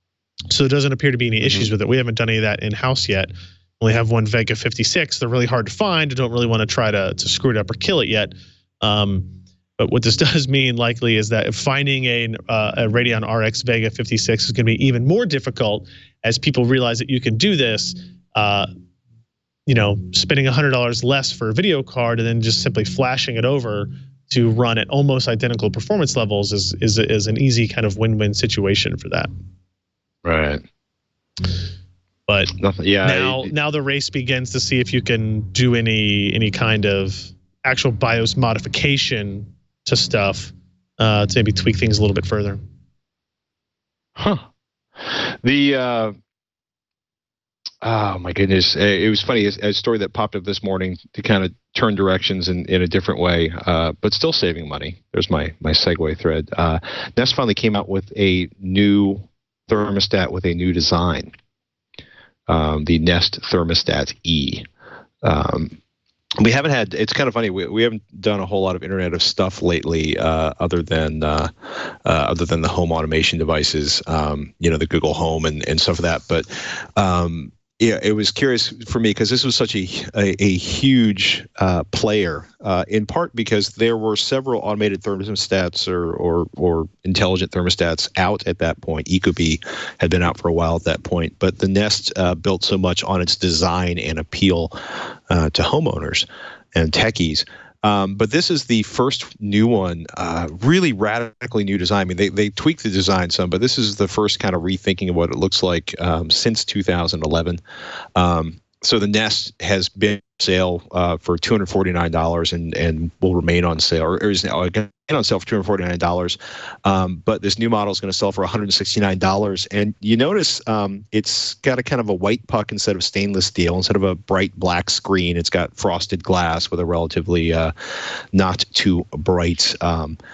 So there doesn't appear to be any issues mm-hmm. with it. We haven't done any of that in house yet. Only have one Vega 56. They're really hard to find. I don't really want to try to to screw it up or kill it yet. Um, but what this does mean likely is that finding a, uh, a Radeon RX Vega 56 is going to be even more difficult as people realize that you can do this. Uh, you know, spending $100 less for a video card and then just simply flashing it over to run at almost identical performance levels is is is an easy kind of win-win situation for that. Right. But Nothing, yeah, now now the race begins to see if you can do any any kind of actual BIOS modification to stuff uh, to maybe tweak things a little bit further. Huh. The uh, oh my goodness, it was funny. A, story that popped up this morning to kind of turn directions in, in a different way, uh, but still saving money. There's my my segue thread. Uh, Nest finally came out with a new thermostat with a new design. Um, the Nest Thermostat E. Um, we haven't had it's kind of funny we, we haven't done a whole lot of internet of stuff lately uh, other than uh, uh, other than the home automation devices um, you know the google home and, and stuff of like that but um, yeah, it was curious for me because this was such a a, a huge uh, player. Uh, in part because there were several automated thermostats or, or or intelligent thermostats out at that point. Ecobee had been out for a while at that point, but the Nest uh, built so much on its design and appeal uh, to homeowners and techies um, but this is the first new one, uh, really radically new design. I mean, they, they tweaked the design some, but this is the first kind of rethinking of what it looks like um, since 2011. Um, so the Nest has been sale uh, for $249 and, and will remain on sale, or, or is now again on sale for $249. Um, but this new model is going to sell for $169. And you notice um, it's got a kind of a white puck instead of stainless steel. Instead of a bright black screen, it's got frosted glass with a relatively uh, not too bright um,